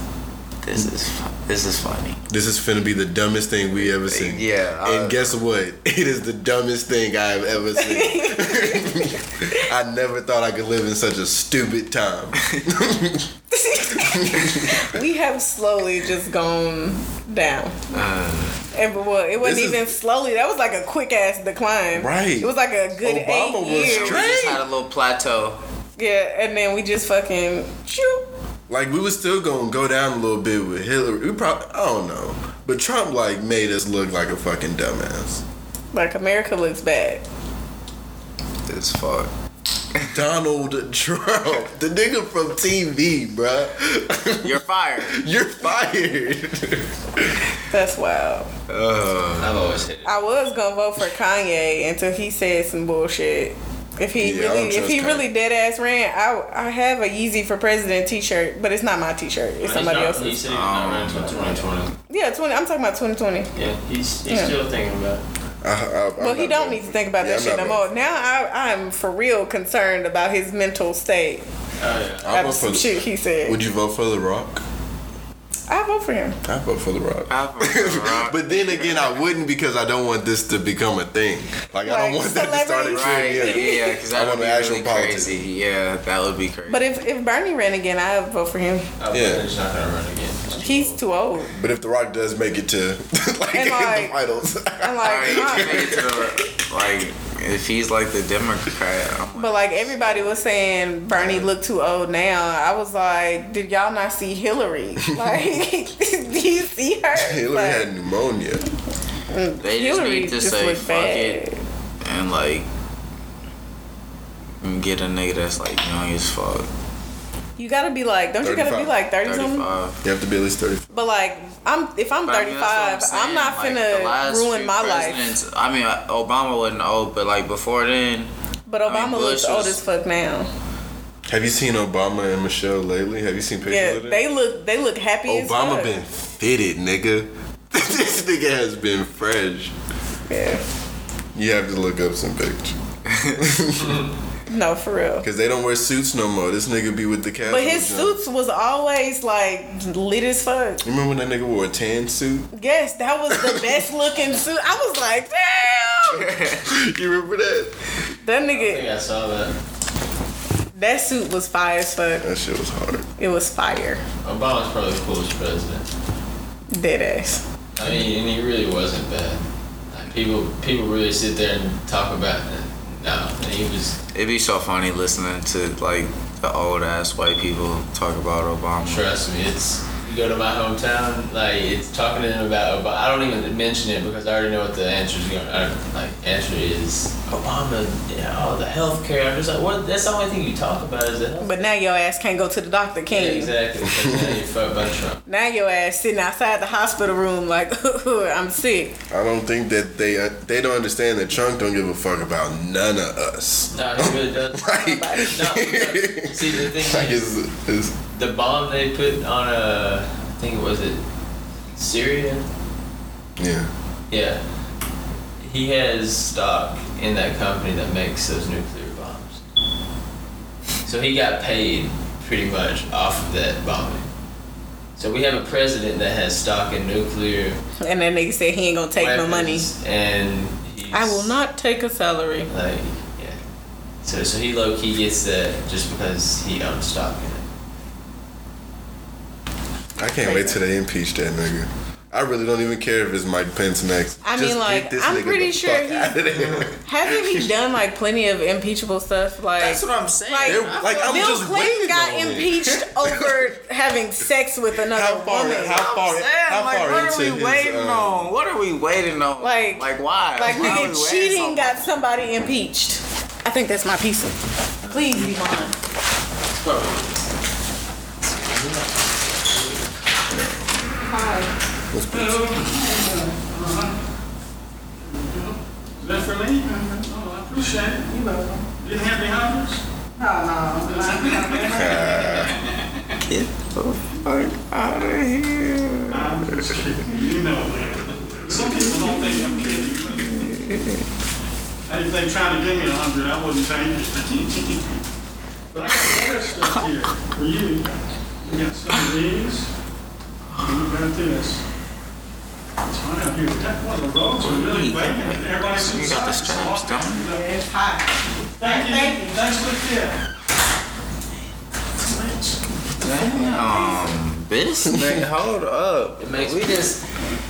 this is fu- this is funny. This is finna be the dumbest thing we ever seen. Yeah, I- and guess what? It is the dumbest thing I've ever seen. I never thought I could live in such a stupid time. We have slowly just gone down. and but well, it Uh, wasn't this is- even slowly. That was like a quick ass decline. Right. It was like a good Obama was eight years. We just had a little plateau. Yeah, and then we just fucking shoot. Like we was still gonna go down a little bit with Hillary. We probably I don't know, but Trump like made us look like a fucking dumbass. Like America looks bad. It's fuck. Donald Trump, the nigga from TV, bruh. You're fired. You're fired. Uh, That's wild. I've always hated. I was gonna vote for Kanye until he said some bullshit. If Yeah, he I don't really, if trust he Kanye. really dead ass ran, I I have a Yeezy for President T shirt, but it's not my T shirt. It's somebody He's not- He else's. said he's not running until 2020. Yeah, twenty. I'm talking about 2020. Yeah, he's, he's Yeah. still thinking about it. I, I, I'm Well, he not don't voting need to for- think about yeah, that I'm shit not no voting. more. Now I I'm for real concerned about his mental state Oh, yeah. I vote after for some the, shit he said. Would you vote for The Rock? I vote for him. I vote for The Rock. I vote for The Rock. but then again, I wouldn't because I don't want this to become a thing. Like, I don't Like, want that to start a celebrities. Right. trend. Yeah. Yeah, because I that want would be the actual really politics. crazy. Yeah, that would be crazy. But if if Bernie ran again, I would vote for him. Oh, Yeah. He's not going to run again. He's too old. But if The Rock does make it to like, And, the like- finals, I'm All right, like, you nah. can make it to the, like if he's like the Democrat, I'm like, But like everybody was saying, Bernie looked too old now. I was like, did y'all not see Hillary? Like, do you see her? Hillary like, mm, had pneumonia. they just need to say fuck it and like and get a nigga that's like young as fuck, You gotta be like, don't you gotta be 35. like thirty thirty something? five. You have to be at least 30. But like, I'm if I'm But I thirty mean, that's five, what I'm, saying, not like, the finna last ruin few my life. presidents- I mean, uh, Obama wasn't old, but like before then, But I mean, Obama looks Bush old was- as fuck now. Have you seen Obama and Michelle lately? Have you seen pictures Yeah, of them? they look they look happy. as Obama fuck. been fitted, nigga. this nigga has been fresh. Yeah. You have to look up some pictures. No, for real. Cause they don't wear suits no more. This nigga be with the casual. But his joint. suits was always like lit as fuck. You remember when that nigga wore a tan suit? Yes, that was the best looking suit. I was like, damn, you remember that? that I nigga, think I saw that. that suit was fire as fuck. That shit was hard. It was fire, Obama's probably the coolest president. dead ass. I mean, and he really wasn't bad. Like, people, people really sit there and talk about it. No, he was. It'd be so funny listening to like the old ass white people talk about Obama. Trust me, it's. You go to my hometown, like it's talking to them about Obama. I don't even mention it because I already know what the answer is going. I, like answer is Obama. Yeah, oh, the health care. I'm just like, what? That's the only thing you talk about is the health. But now your ass can't go to the doctor, can Yeah, you? exactly. Because now you're fucked by Trump. Now your ass sitting outside the hospital room like, I'm sick. I don't think that they uh, they don't understand that Trump don't give a fuck about none of us. No, he really does. Like, No, no. See, the thing like is, it's, it's, the bomb they put on uh, I think it was it Syria. yeah. Yeah, he has stock in that company that makes those nuclear bombs. So he got paid pretty much off of that bombing. So we have a president that has stock in nuclear And that nigga said he ain't gonna take no money. weapons, and he's, I will not take a salary. Like, yeah. So so he low key gets that just because he owns stock in it. I can't wait till they impeach that nigga. I really don't even care if it's Mike Pence next. I mean, Just like, get this I'm nigga pretty the sure fuck he- out of there. Hasn't he done like plenty of impeachable stuff? Like, That's what I'm saying. Like, They're- like, I'm Bill just Clinton waiting got on it. impeached over having sex with another How far? woman. How far? Damn, how like, far what are into we his, waiting uh, on? What are we waiting on? Like- like why? Why are like we nigga waiting so cheating long? got somebody impeached. I think that's my piece of. Please be mine. Left for me? Oh, I appreciate it. You welcome. Didn't have any hundreds? Get the fuck out of here. You know, man. Some people don't think I'm kidding. I didn't think trying to give me a hundred, I wouldn't change it. But I got other stuff here for you. You got some of these. And you got this. It's hot out here. That one, the roads are really vacant. Everybody's You got inside. the straps, don't you? It's hot. Thank you. Thanks for the tip. Damn, bitch. nigga, hold up. It makes we just